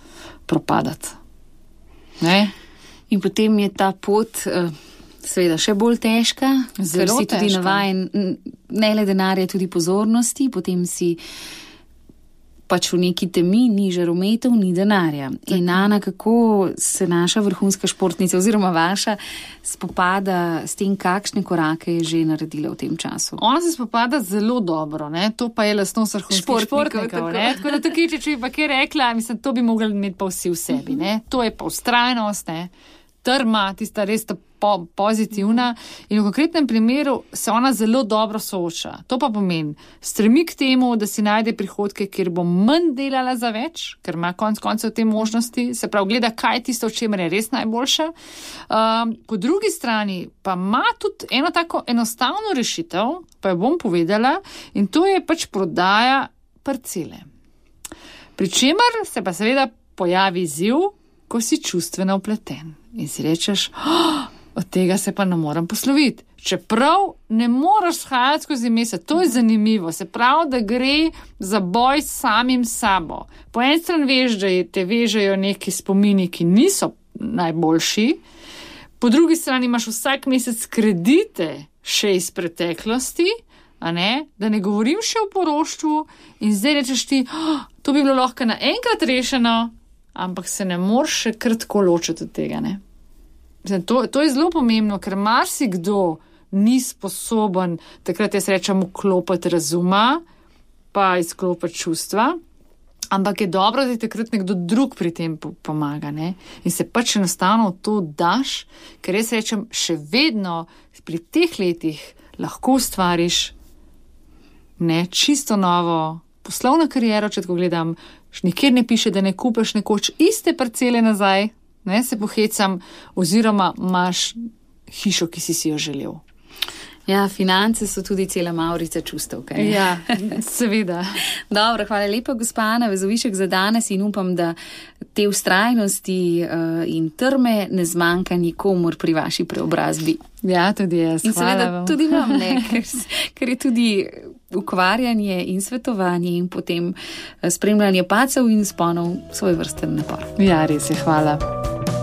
propadati. Ne? In potem je ta pot. Uh... Seveda, še bolj težka, zelo si tudi navaden, ne le denarja, tudi pozornosti, potem si pač v neki temi, ni žarometov, ni denarja. In Ana, kako se naša vrhunska športnica oziroma vaša spopada s tem, kakšne korake je že naredila v tem času? Ona se spopada zelo dobro, ne? to pa je lasnost vrhunskih športnikov. Tako. tako da tukaj, če, če bi pa kaj rekla, mislim, to bi mogli imeti pa vsi v sebi. Ne? To je pa ustrajnost, ne? Trma, tista res ta po, pozitivna. In v konkretnem primeru se ona zelo dobro sooča. To pa pomeni, stremi k temu, da si najde prihodke, kjer bo manj delala za več, ker ima konec koncev te možnosti, se pravi, gleda, kaj je tisto, v čemer je res najboljša. Um, po drugi strani pa ima tudi eno tako enostavno rešitev, pa jo bom povedala, in to je pač prodaja parcele. Pričemer se pa seveda pojavi ziv, ko si čustveno upleten in si rečeš, oh, od tega se pa ne morem posloviti. Čeprav ne moreš shajati skozi mesec, to je zanimivo. Se pravi, da gre za boj s samim sabo. Po eni strani veš, da te vežejo neki spomini, ki niso najboljši, po drugi strani imaš vsak mesec kredite še iz preteklosti, ne? da ne govorim še o poroštvu in zdaj rečeš ti, oh, to bi bilo lahko naenkrat rešeno, ampak se ne moreš še kratko ločiti od tega. To, to je zelo pomembno, ker marsikdo ni sposoben takrat, jaz rečem, vklopiti razuma, pa izklopiti čustva. Ampak je dobro, da ti takrat nekdo drug pri tem pomaga ne? in se pač enostavno to daš, ker jaz rečem, še vedno pri teh letih lahko ustvariš ne, čisto novo poslovno kariero, če tako gledam, nikjer ne piše, da ne kupiš nekoč iste parcele nazaj, ne, se pohecam, oziroma imaš hišo, ki si si jo želel. Ja, finance so tudi cela maurica čustev. Kaj? Ja, seveda. Dobro, hvala lepa, gospa Ana Vezovišek, za danes in upam, da te ustrajnosti uh, in trme ne zmanjka nikomor pri vaši preobrazbi. Ja, tudi jaz. In seveda vam. tudi vam ne, ker, ker je tudi ukvarjanje in svetovanje in potem eh, spremljanje pacev in sponov svoj vrsten napor. Ja, res je, hvala.